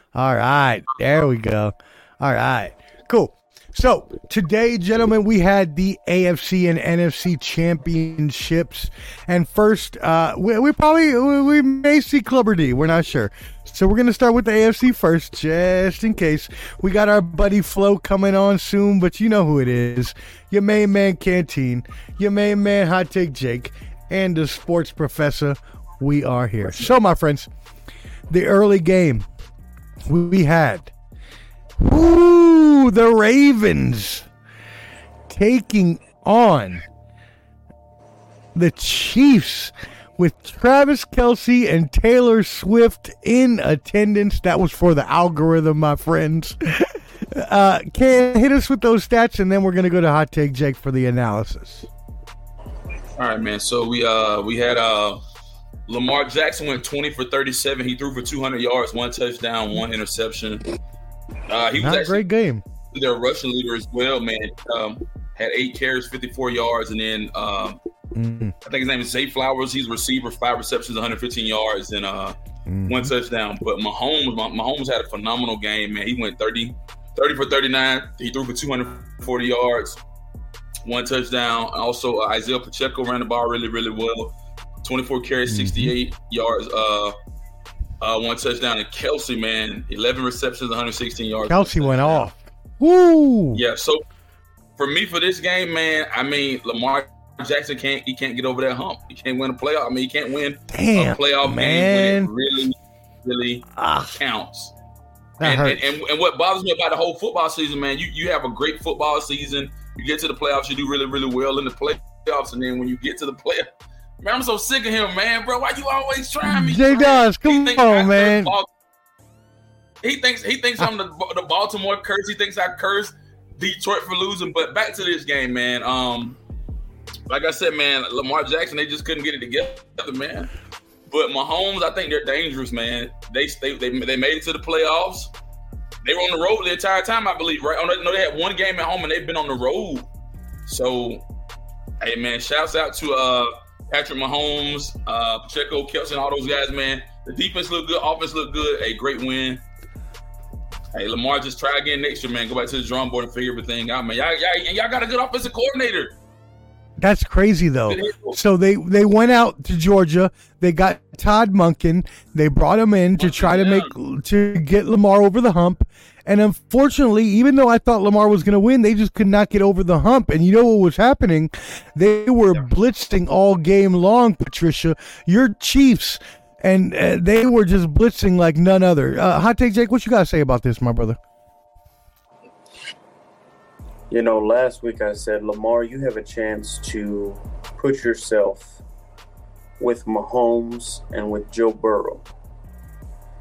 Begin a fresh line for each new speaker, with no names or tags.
All right. There we go. All right. Cool. So, today, gentlemen, we had the AFC and NFC championships. And first, uh, we, we probably, we, we may see Clubber D. We're not sure. So, we're going to start with the AFC first, just in case. We got our buddy Flo coming on soon, but you know who it is. Your main man, Canteen. Your main man, Hot Take Jake. And the sports professor. We are here. So, my friends, the early game we- we had. Ooh, the Ravens taking on the Chiefs with Travis Kelsey and Taylor Swift in attendance. That was for the algorithm, my friends. Uh, can hit us with those stats, and then we're gonna go to Hot Take Jake for the analysis.
All right, man. So we uh we had uh Lamar Jackson went twenty for thirty seven. He threw for two hundred yards, one touchdown, one interception. Uh, he was
Not a
actually
great game.
their rushing leader as well, man. Um, had eight carries, fifty four yards, and then um,
Mm,
I think his name is Zay Flowers. He's a receiver, five receptions, one hundred fifteen yards, and uh
mm.
one touchdown. But Mahomes, Mah- Mahomes had a phenomenal game, man. He went 30, 30 for 39. He threw for 240 yards, one touchdown. Also, uh, Isaiah Pacheco ran the ball really, really well. 24 carries,
Mhm.
68 yards, uh, uh, one touchdown. And Kelsey, man, 11 receptions, 116 yards.
Kelsey went off. Woo!
Yeah, so for me, for this game, man, I mean, Lamar Jackson can't he can't get over that hump. He can't win a playoff. I mean, he can't win
Damn,
a playoff game when
man.
it really, really
Ah,
counts.
that
and,
hurts.
And, and, and what bothers me about the whole football season, man, you, you have a great football season. You get to the playoffs, you do really, really well in the playoffs. And then when you get to the playoff, man, I'm so sick of him, man, bro. Why you always trying me?
J. Dawes,
He
come
thinks I
on,
curse
man.
Bal- He thinks he thinks I'm the the Baltimore curse. He thinks I curse Detroit for losing. But back to this game, man. Um, like I said, man, Lamar Jackson, they just couldn't get it together, man. But Mahomes, I think they're dangerous, man. They they they, they made it to the playoffs. They were on the road the entire time, I believe, right? Oh, no, no, they had one game at home and they've been on the road. So, hey, man, shouts out to uh, Patrick Mahomes, uh, Pacheco, Kelson, all those guys, man. The defense looked good, offense looked good. A great win. Hey, Lamar, just try again next year, man. Go back to the drawing board and figure everything out, man. Y'all, y'all, y'all got a good offensive coordinator.
That's crazy though.
Good hit.
So they they went out to Georgia. They got Todd Munkin. They brought him in to try to
Munkin,
make to get Lamar over the hump. And unfortunately, even though I thought Lamar was going to win, they just could not get over the hump. And you know what was happening? They were blitzing all game long, Patricia. Your Chiefs and uh, they were just blitzing like none other. Uh, Hot take, Jake. What you got to say about this, my brother?
You know, last week I said, Lamar, you have a chance to put yourself with Mahomes and with Joe Burrow.